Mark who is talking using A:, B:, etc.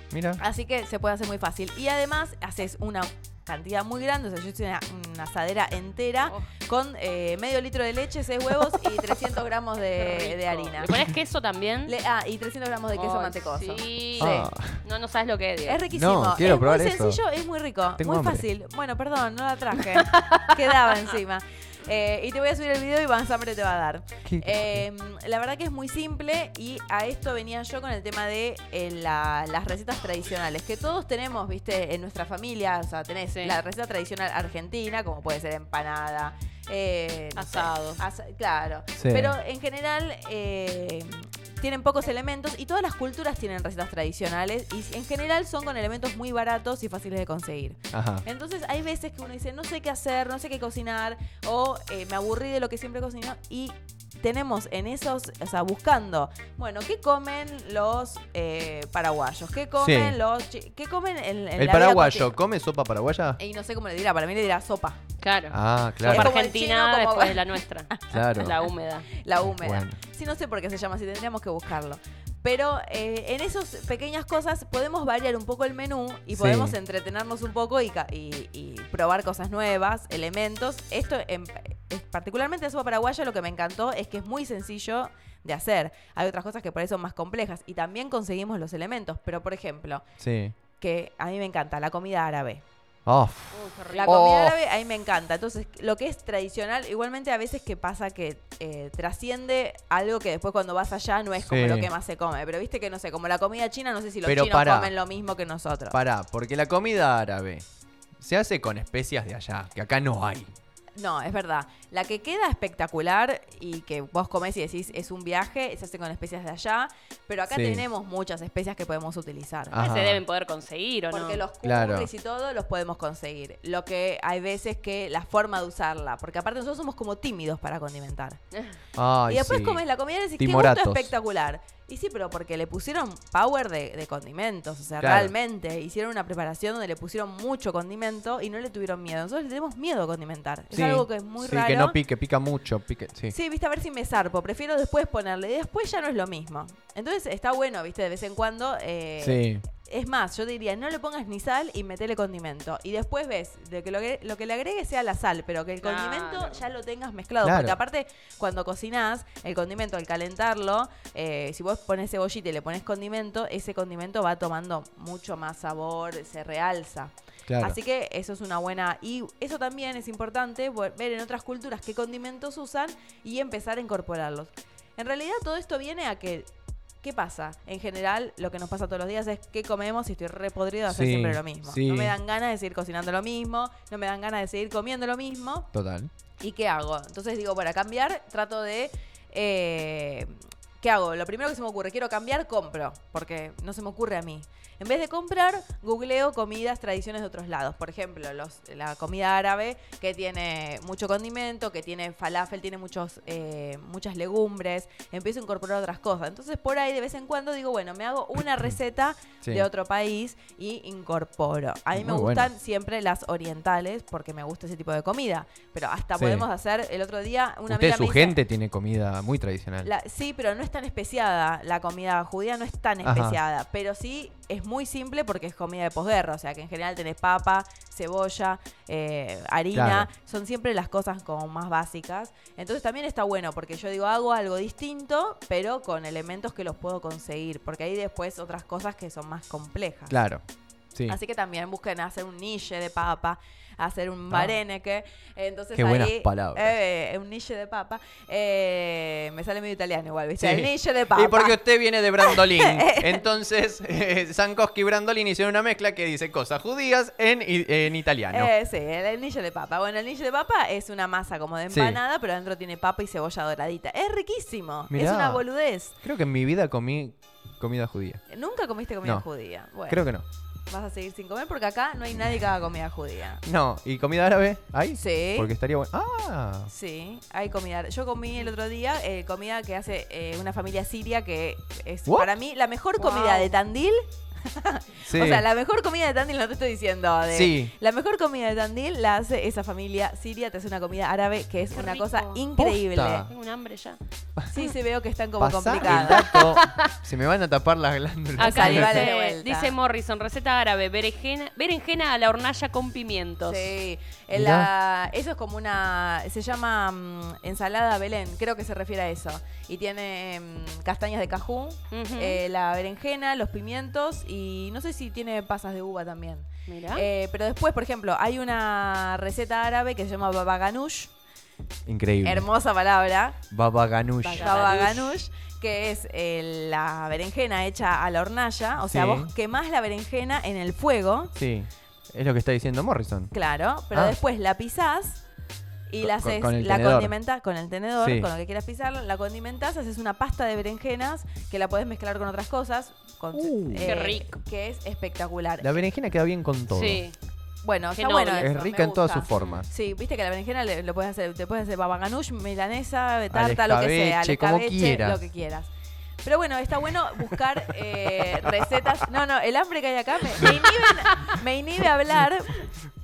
A: Mira.
B: Así que se puede hacer muy fácil. Y además haces una cantidad muy grande, o sea, yo hice una, una asadera entera
C: Oh,
B: con eh, medio litro de leche, 6 huevos y 300 gramos
C: qué
B: de,
C: rico.
B: Eh, de harina.
C: ¿Le pones queso también?
B: Le- ah, y 300 gramos de queso
C: Ay,
B: mantecoso.
C: Sí.
A: Ah,
C: No, no sabes lo que es. Diego.
B: Es riquísimo.
A: No, quiero
B: es
A: probar
B: muy
A: eso.
B: sencillo, es muy rico,
A: Tengo
B: muy
A: hambre.
B: fácil. Bueno, perdón, no la traje. Quedaba encima. Eh, y te voy a subir el video y más hambre te va a dar.
A: qué-
B: Eh, la verdad que es muy simple y a esto venía yo con el tema de eh, la- las recetas tradicionales, que todos tenemos, viste, en nuestra familia, o sea, tenés
C: Sí.
B: la receta tradicional argentina, como puede ser empanada, eh, no sé,
C: Asado.
B: asa- claro,
A: Sí.
B: pero en general eh, tienen pocos elementos y todas las culturas tienen recetas tradicionales y en general son con elementos muy baratos y fáciles de conseguir.
A: Ajá.
B: Entonces hay veces que uno dice, no sé qué hacer, no sé qué cocinar, o eh, me aburrí de lo que siempre cocino, y tenemos en esos, o sea, buscando, bueno, ¿qué comen los eh, paraguayos? ¿Qué comen
A: Sí.
B: los... chi- ¿Qué comen en, en la
A: ¿El
B: vida
A: paraguayo
B: cotidiana?
A: come sopa paraguaya?
B: Y no sé cómo le dirá, para mí le dirá sopa,
C: Claro.
A: Ah,
C: Sopa
A: claro.
B: como el chino,
C: argentina
B: como-
C: después de la nuestra.
A: Claro.
C: La húmeda.
B: la húmeda.
A: Bueno.
B: Sí, no sé por qué se llama así, tendríamos que buscarlo. Pero eh, en esas pequeñas cosas podemos variar un poco el menú
A: Sí.
B: y podemos entretenernos un poco y, ca- y- y probar cosas nuevas, elementos. Esto, en, es- particularmente la sopa paraguaya, lo que me encantó es que es muy sencillo de hacer. Hay otras cosas que por ahí son más complejas y también conseguimos los elementos. Pero, por ejemplo,
A: Sí.
B: que a mí me encanta la comida árabe.
A: Oh,
C: Uy, qué
B: La
C: rico.
A: Oh.
B: comida árabe a mí me encanta. Entonces, lo que es tradicional, igualmente a veces que pasa que eh, trasciende algo que después cuando vas allá no es como
A: Sí.
B: lo que más se come. Pero viste que no sé, como la comida china, no sé si los
A: Pero
B: chinos
A: pará.
B: comen lo mismo que nosotros.
A: pará, porque la comida árabe se hace con especias de allá, que acá no hay.
B: No, es verdad. La que queda espectacular y que vos comés y decís es un viaje, se hace con especias de allá. Pero acá
A: Sí.
B: tenemos muchas especias que podemos utilizar.
A: Ah,
C: Se deben poder conseguir, ¿o no?
B: Porque los curries
A: Claro.
B: y todo los podemos conseguir. Lo que hay veces que la forma de usarla. Porque aparte nosotros somos como tímidos para condimentar.
A: Ay,
B: y después
A: sí.
B: comes la comida y decís, qué gusto
A: Timoratos.
B: espectacular. Y sí, pero porque le pusieron power de, de condimentos. O sea,
A: Claro.
B: realmente hicieron una preparación donde le pusieron mucho condimento y no le tuvieron miedo. Nosotros le tenemos miedo a condimentar. Es
A: Sí,
B: algo que es muy
A: sí,
B: raro.
A: que no pique, pica mucho, pique, sí.
B: Sí, viste, a ver si me zarpo. Prefiero después ponerle. Y después ya no es lo mismo. Entonces está bueno, viste, de vez en cuando eh,
A: Sí.
B: Es más, yo diría, no le pongas ni sal y metele condimento. Y después ves de que lo que, lo que le agregues sea la sal, pero que el
C: Claro.
B: condimento ya lo tengas mezclado.
A: Claro.
B: Porque aparte, cuando cocinás, el condimento al calentarlo, eh, si vos pones cebollita y le pones condimento, ese condimento va tomando mucho más sabor, se realza.
A: Claro.
B: Así que eso es una buena. Y eso también es importante vo- ver en otras culturas qué condimentos usan y empezar a incorporarlos. En realidad todo esto viene a que. ¿Qué pasa? En general, lo que nos pasa todos los días es qué comemos y estoy re podrido de hacer
A: Sí,
B: siempre lo mismo.
A: sí.
B: No me dan ganas de seguir cocinando lo mismo, no me dan ganas de seguir comiendo lo mismo.
A: Total.
B: ¿Y qué hago? Entonces digo, para cambiar, trato de. eh, ¿Qué hago? Lo primero que se me ocurre, quiero cambiar, compro, porque no se me ocurre a mí. En vez de comprar, googleo comidas, tradiciones de otros lados. Por ejemplo, los- la comida árabe, que tiene mucho condimento, que tiene falafel, tiene muchos, eh, muchas legumbres. Empiezo a incorporar otras cosas. Entonces, por ahí, de vez en cuando, digo, bueno, me hago una receta
A: Sí.
B: de otro país y incorporo. A mí me
A: Muy bueno.
B: gustan siempre las orientales porque me gusta ese tipo de comida, pero hasta
A: Sí.
B: podemos hacer el otro día una
A: Usted,
B: amiga
A: su
B: me dice,
A: gente tiene comida muy tradicional.
B: la- sí, pero no es tan especiada. La comida judía no es tan
A: Ajá.
B: especiada. Pero sí es muy simple porque es comida de posguerra. O sea, que en general tenés papa, cebolla, eh, harina.
A: Claro.
B: Son siempre las cosas como más básicas. Entonces también está bueno porque yo digo, hago algo distinto, pero con elementos que los puedo conseguir. Porque hay después otras cosas que son más complejas.
A: Claro. Sí.
B: Así que también busquen hacer un niche de papa, hacer un bareneke. Entonces
A: Ah. Qué buenas
B: ahí,
A: palabras.
B: eh, un niche de papa. Eh, me sale medio italiano igual, ¿viste?
A: Sí.
B: El niche de papa.
A: Y porque usted viene de Brandolín. Entonces, eh, Sankoski y Brandolín hicieron una mezcla que dice cosas judías en, i- en italiano.
B: Eh, sí, el, el niche de papa. Bueno, el niche de papa es una masa como de
A: Sí.
B: empanada, pero adentro tiene papa y cebolla doradita. Es riquísimo. Es
A: Mirá.
B: una boludez.
A: Creo que en mi vida comí comida judía.
B: Nunca comiste comida
A: No.
B: judía. Bueno,
A: Creo que no.
B: vas a seguir sin comer porque acá no hay nadie que haga comida judía.
A: No, ¿y comida árabe? ¿Hay?
B: Sí.
A: Porque estaría bueno. ¡Ah!
B: Sí, hay comida. Yo comí el otro día eh, comida que hace eh, una familia siria que es
A: What?
B: para mí la mejor comida
C: Wow.
B: de Tandil.
A: Sí.
B: O sea, la mejor comida de Tandil, no te estoy diciendo. De,
A: Sí.
B: La mejor comida de Tandil la hace esa familia siria, te hace una comida árabe que es
C: Qué
B: una
C: rico.
B: cosa increíble.
A: Posta.
C: Tengo un hambre ya.
B: Sí, sí veo que están como
A: Pasá el
B: complicadas.
A: dato. Se me van a tapar las glándulas.
C: Acá
B: Salí, dale de
C: dice,
B: vuelta.
C: dice Morrison, receta árabe, berenjena, berenjena a la hornalla con pimientos.
B: Sí, en la- eso es como una, se llama mm, ensalada Belén, creo que se refiere a eso. Y tiene mm, castañas de cajú,
C: Ujú.
B: eh, la berenjena, los pimientos y no sé si tiene pasas de uva también.
C: Mirá.
B: Eh, pero después, por ejlo, hay una receta árabe que se llama baba ganoush,
A: Increíble.
B: hermosa palabra,
A: Baba ganoush.
C: Baba-
B: baba
C: Ganoush.
B: ganoush, que es eh, la berenjena hecha a la hornalla, o sea,
A: Sí.
B: vos quemás la berenjena en el fuego,
A: Sí. Es lo que está diciendo Morrison.
B: claro, pero
A: Ah.
B: después la pisás y
A: Con-
B: la
A: con-
B: haces,
A: con el
B: la
A: tenedor.
B: condimentás con el tenedor,
A: Sí.
B: con lo que quieras pisar, la condimentás, haces una pasta de berenjenas que la podés mezclar con otras cosas. con- eh,
A: Uh.
C: Qué rico.
B: Que es espectacular.
A: La berenjena queda bien con todo.
C: Sí.
B: Bueno,
C: Qué
B: está bueno.
C: noble.
B: eso,
A: Es
B: me
A: rica en todas
B: gusta.
A: sus formas.
B: Sí, viste que la berenjena le, lo puedes hacer, te puedes hacer baba ganoush, milanesa, de
A: Al
B: tarta, lo que sea, al
A: escabeche, como
B: escabeche,
A: quieras.
B: lo que quieras. Pero bueno, está bueno buscar eh, recetas. No, no, el hambre que hay acá me, me inhibe, me inhibe hablar